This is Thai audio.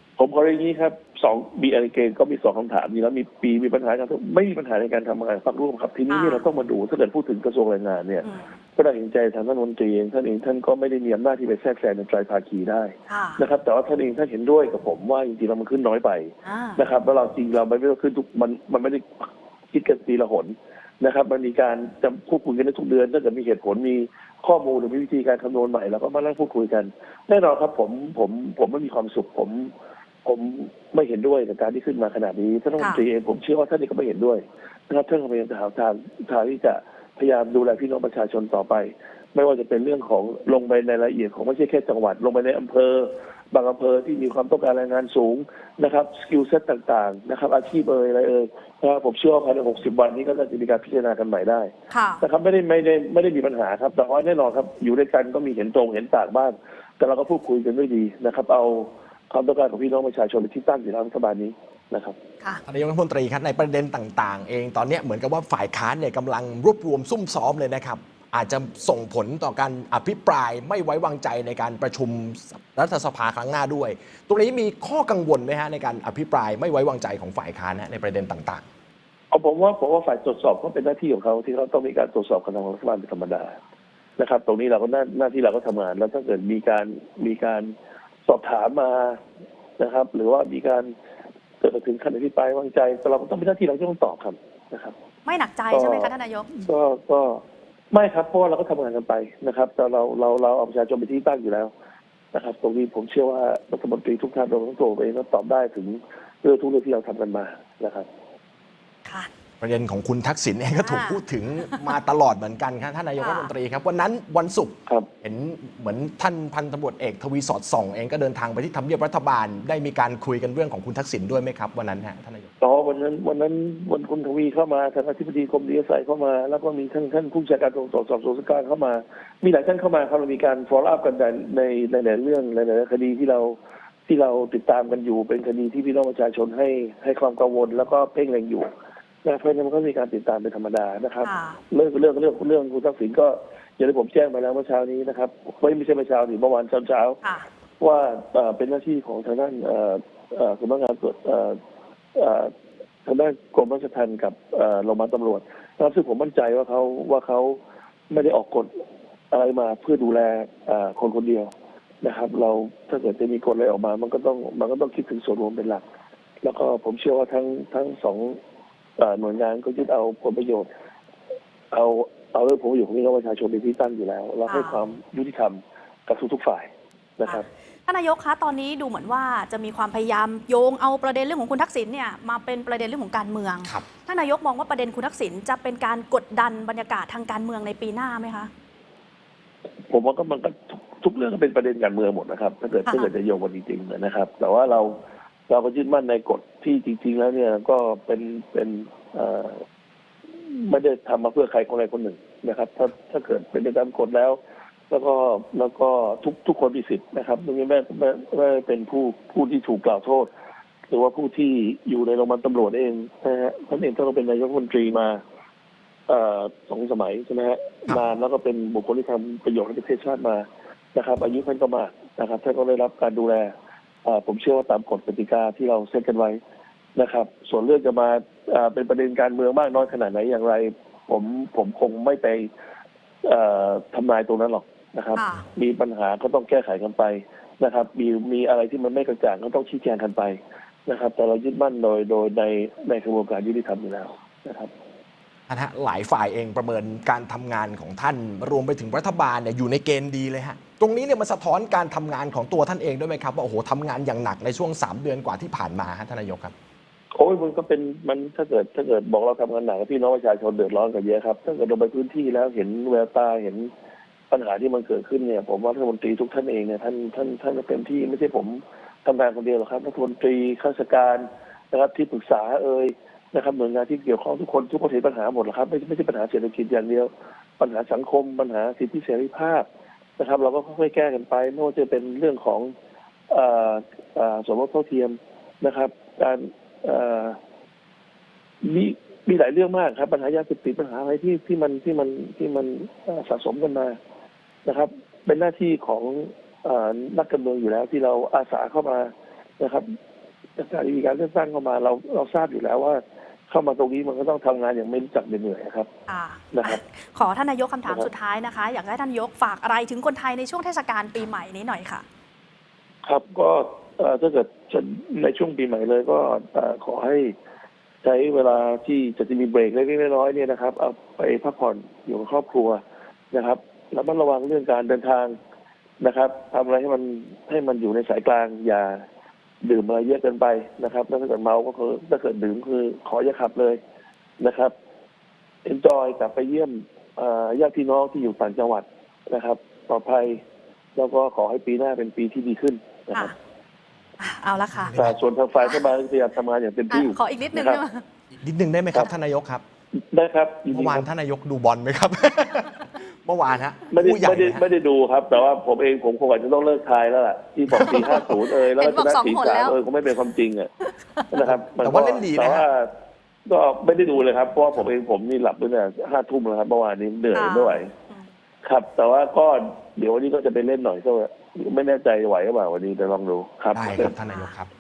ผมขอเรียนอย่างนี้ครับสองมีอะไรเกณฑ์ก็มีสองคำถามนี้แล้วมีปีมีปัญหาการไม่มีปัญหาในการทำงานพักร่วมครับ ทีนี้เนี่ยอ่าเราต้องมาดูถ้าเกิดพูดถึงกระทรวงแรงงานเนี่ยอืมก็ได้เห็นใจทางท่านรัฐมนตรีเองท่านเองท่านก็ไม่ได้มีอำนาจที่ไปแทรกแซงในไตรภาคีได้ค่ะนะครับ แต่ว่าท่านเองท่านเห็นด้วยกับผมว่าจริงๆแล้วมันขึ้นน้อยไปอ่านะครับแล้วเราจริงเราไม่ได้ขึ้นทุกมันมันไม่ได้คิดกันปีละหนนะครับมันมีการจะพูดคุยกันได้ทุกเดือนถ้าเกิดมีเหตุผลมีข้อมูลหรือมีวิธีการคำนวณใหม่เราก็มานั่งพูดคุยกัน แน่นอนครับผมผมผมไม่มีความสุขผม ผมไม่เห็นด้วยกับการที่ขึ้นมาขนาดนี้ท่านรัฐมนตรีเองผมเชื่อว่าท่านเองก็ไม่เห็นด้วยนะครับท่านก็พยายามจะหาทางทางที่จะพยายามดูแลพี่น้องประชาชนต่อไป ไม่ว่าจะเป็นเรื่องของลงไปในรายละเอียดของไม่ใช่แค่จังหวัด ลงไปในอำเภอ บางอำเภอที่มีความต้องการแรงงานสูงนะครับสกิลเซ็ตต่างๆนะครับ อาชีพเอ่ยอะไรเอ่ยนะครับผมเชื่อว่าภายใน 60 วันนี้ก็น่าจะมีการพิจารณากันใหม่ได้ค่ะนะครับไม่ได้ไม่ได้ไม่ได้มีปัญหาครับแต่ว่าแน่นอนครับอยู่ด้วยกันก็มีเห็นตรงเห็นต่างบ้างแต่เราก็พูดคุยกันด้วยดีนะครับ เอา ความต้องการของพี่น้องประชาชนเป็นที่ตั้งอยู่แล้วรัฐบาลนี้นะครับ ค่ะ ท่านนายกรัฐมนตรีครับในประเด็นต่าง ๆ เองตอนเนี้ยเหมือนกับว่าฝ่ายค้านเนี่ยกำลังรวบรวมซุ่มซ้อมเลยนะครับ อาจจะส่งผลต่อการอภิปรายไม่ไว้วางใจในการประชุมรัฐสภาครั้งหน้าด้วย ตรงนี้มีข้อกังวลไหมฮะในการอภิปรายไม่ไว้วางใจของฝ่ายค้านนะในประเด็นต่าง เอาผมว่าผมว่าฝ่ายตรวจสอบก็เป็นหน้าที่ของเขาที่เขาต้องมีการตรวจสอบกับทางรัฐบาลเป็นธรรมดานะครับ ตรงนี้เราก็หน้าหน้าที่เราก็ทำงานแล้วถ้าเกิดมีการมีการ สอบถามมานะครับ หรือว่ามีการเกิดถึงขั้นอภิปรายไว้วางใจเราก็ต้องเป็นหน้าที่เราที่ต้องตอบครับนะครับไม่หนักใจใช่ไหมคะท่านนายก ก็ก็ไม่ครับเพราะว่าเราก็ทำงานกันไปนะครับ แต่เราเราเราเอาประชาชนเป็นที่ตั้งอยู่แล้วนะครับตรงนี้ผมเชื่อว่ารัฐมนตรีทุกท่านรวมทั้งตัวผมเองก็ตอบได้ถึงเรื่องทุกเรื่องที่เราทำกันมานะครับ ค่ะๆ ประเด็นของคุณทักษิณเองก็ถูกอ่าพูดถึงมาตลอดเหมือนกันครับท่านนายกค่ะรัฐมนตรีครับ วันนั้นวันศุกร์ครับเห็นเหมือนท่านพันตำรวจเอกทวีสอดส่อง เองก็เดินทางไปที่ทำเนียบรัฐบาล ได้มีการคุยกันเรื่องของคุณทักษิณด้วยไหมครับวันนั้นฮะท่านนายกต่อวันนั้นวันนั้นวันคุณทวีเข้ามาทางอธิบดีกรมดีเอสไอเข้ามา แล้วก็มีท่านท่านผู้จัดการตรวจสอบสอบสวนกลางเข้ามา มีหลายท่านเข้ามาครับเรามีการ follow up กันในในในหลายๆเรื่องในหลายๆคดีที่เราที่เราติดตามกันอยู่เป็นคดีที่พี่น้องประชาชนให้ให้ความกังวล แล้วก็เพ่งเล็งอยู่ นะเพราะฉะนั้นมันก็มีการติดตามเป็นธรรมดานะครับ ค่ะ เรื่องเรื่องเรื่องเรื่องคุณทักษิณก็อย่างที่ผมแจ้งไปแล้วเมื่อเช้านี้นะครับไม่ไม่ใช่เมื่อเช้าสิเมื่อวานเช้าเช้าๆ ค่ะ ว่าเอ่อเป็นหน้าที่ของทางด้านเอ่อเอ่อสำนักงานตรวจเอ่อเอ่อทางด้านกรมราชทัณฑ์กับเอ่อโรงพยาบาลตำรวจนะครับซึ่งผมมั่นใจว่าเขาว่าเขาไม่ได้ออกกฎอะไรมาเพื่อดูแลเอ่อคนคนเดียวนะครับ เราถ้าเกิดจะมีกฎอะไรออกมา มันก็ต้องมันก็ต้องคิดถึงส่วนรวมเป็นหลัก แล้วก็ผมเชื่อว่าทั้งทั้งสอง เอ่อหน่วยงานก็ยึดเอาผลประโยชน์ เอาเอาเรื่องผลประโยชน์ของพี่น้องประชาชนเป็นที่ตั้งอยู่แล้ว เราให้ค่ะ ความยุติธรรมกับทุกๆฝ่ายนะครับ ท่านนายกคะตอนนี้ดูเหมือนว่าจะมีความพยายามโยงเอาประเด็นเรื่องของคุณทักษิณเนี่ยมาเป็นประเด็นเรื่องของการเมืองครับ ท่านนายกมองว่าประเด็นคุณทักษิณจะเป็นการกดดันบรรยากาศทางการเมืองในปีหน้าไหมคะ ผมว่าก็มันก็ทุกทุกเรื่องก็เป็นประเด็นการเมืองหมดนะครับ ถ้าเกิดค่ะ ถ้าเกิดจะโยงกันจริงๆนะครับ แต่ว่าเรา เราก็ยึดมั่นในกฎที่จริง ๆ แล้วเนี่ยก็เป็นเป็นเอ่อไม่ได้ทำมาเพื่อใครคนใดคนหนึ่งนะครับ ถ้าถ้าเกิดเป็นไปตามกฎแล้ว แล้วก็แล้วก็ทุกทุกคนมีสิทธิ์นะครับตรงนี้แม่แม่แม่เป็นผู้ผู้ที่ถูกกล่าวโทษ หรือว่าผู้ที่อยู่ในโรงพยาบาลตำรวจเองนะฮะท่านเองต้องเป็นนายกรัฐมนตรีมาเอ่อสองสมัยใช่ไหมฮะครับนานแล้วก็เป็นบุคคลที่ทำประโยชน์ให้ประเทศชาติมานะครับ อายุท่านก็มากนะครับท่านก็ได้รับการดูแลเอ่อ ผมเชื่อว่าตามกฎกติกาที่เราเซตกันไว้นะครับ ส่วนเรื่องจะมาเอ่อเป็นประเด็นการเมืองมากน้อยขนาดไหนอย่างไร ผมผมคงไม่ไปเอ่อทำนายตรงนั้นหรอกนะครับค่ะมีปัญหาก็ต้องแก้ไขกันไปนะครับ มีมีอะไรที่มันไม่กระจ่างก็ต้องชี้แจงกันไปนะครับ แต่เรายึดมั่นโดยโดยในในกระบวนการยุติธรรมอยู่แล้วนะครับ นะฮะหลายฝ่ายเองประเมินการทำงานของท่าน รวมไปถึงรัฐบาลเนี่ยอยู่ในเกณฑ์ดีเลยฮะตรงนี้เนี่ยมันสะท้อนการทำงานของตัวท่านเองด้วยไหมครับว่าโอ้โหทำงานอย่างหนักในช่วง 3 เดือนกว่าที่ผ่านมาฮะท่านนายกครับโอ้ยมันก็เป็นมันถ้าเกิดถ้าเกิดบอกเราทำงานหนักพี่น้องประชาชนเดือดร้อนกันเยอะครับถ้าเกิดลงไปพื้นที่แล้วเห็นแววตาเห็นปัญหาที่มันเกิดขึ้นเนี่ย ผมว่ารัฐมนตรีทุกท่านเองเนี่ยท่านท่านท่านก็เต็มที่ไม่ใช่ผมทำงานคนเดียวหรอกครับรัฐมนตรีข้าราชการนะครับที่ปรึกษาเอ่ย นะครับหน่วยงานที่เกี่ยวข้องทุกคนทุกคนเห็นปัญหาหมดหรอกครับไม่ใช่ไม่ใช่ปัญหาเศรษฐกิจอย่างเดียว ปัญหาสังคมปัญหาสิทธิเสรีภาพนะครับ เราก็ค่อยๆแก้กันไปไม่ว่าจะเป็นเรื่องของสมรสเท่าเทียมนะครับ การมีมีหลายเรื่องมากครับ ปัญหายาเสพติดปัญหาอะไรที่ที่มันที่มันที่มันสะสมกันมานะครับ เป็นหน้าที่ของอนักการเมืองอยู่แล้วที่เราอาสาเข้ามานะครับ จากการมีการเลือกตั้งเข้ามาเราเราทราบอยู่แล้วว่า เข้ามาตรงนี้มันก็ต้องทำงานอย่างไม่รู้จักเหนื่อยๆครับอ่านะครับ ขอท่านนายกคำถามนะครับสุดท้ายนะคะ อยากให้ท่านนายกฝากอะไรถึงคนไทยในช่วงเทศกาลปีใหม่นี้หน่อยค่ะ ครับก็เอ่อถ้าเกิดจะในช่วงปีใหม่เลยก็เอ่อขอให้ใช้เวลาที่จะจะมีเบรกเล็กๆน้อยๆเนี่ยนะครับเอาไปพักผ่อนอยู่กับครอบครัวนะครับแล้วมันระวังเรื่องการเดินทางนะครับทำอะไรให้มันให้มันอยู่ในสายกลางอย่า ดื่มอะไรเยอะเกินไปนะครับแล้วถ้าเกิดเมาก็คือถ้าเกิดดื่มคือขออย่าขับเลยนะครับเอนจอยกลับไปเยี่ยมเอ่อญาติพี่น้องที่อยู่ต่างจังหวัดนะครับปลอดภัยแล้วก็ขอให้ปีหน้าเป็นปีที่ดีขึ้นนะคค่ะรับอะเอาละค่ะแต่ส่วนทางฝ่ายรัฐบาลก็พยายามทำงานอย่างเต็มอะที่ขออีกนิดนึงนะได้คไหมรับนิดนึงได้ไหมครับท่านนายกครับ ได้ครับยินเมื่ดีอวานครับท่านนายกดูบอลไหมครับ เมื่อวานฮะไม่ได้ผู้ใหญ่ไม่ได้นะฮะ ไม่ได้ดูครับ แต่ว่าผมเองผมคงอาจจะต้องเลิกทายแล้วล่ะที่บอกสี่ห้าศูนย์เอยแล้วก็เห็นบอกชนะสองสี่หนสาแล้มว เออคงไม่เป็นความจริงอะนะครับมัแต่ว่าเล่นดีนะแต่ฮะว่าก็ไม่ได้ดูเลยครับเพราะว่าผมเองผมนี่หลับตั้งแต่ห้าทุ่มแล้วครับเมื่อวานนี้เหนื่อยอ่าไม่ไหวอืมครับ แต่ว่าก็เดี๋ยววันนี้ก็จะไปเล่นหน่อยก็ไม่แน่ใจไหวหรือเปล่าวันนี้แต่ลองดูครับ ได้ครับท่านนายกครับ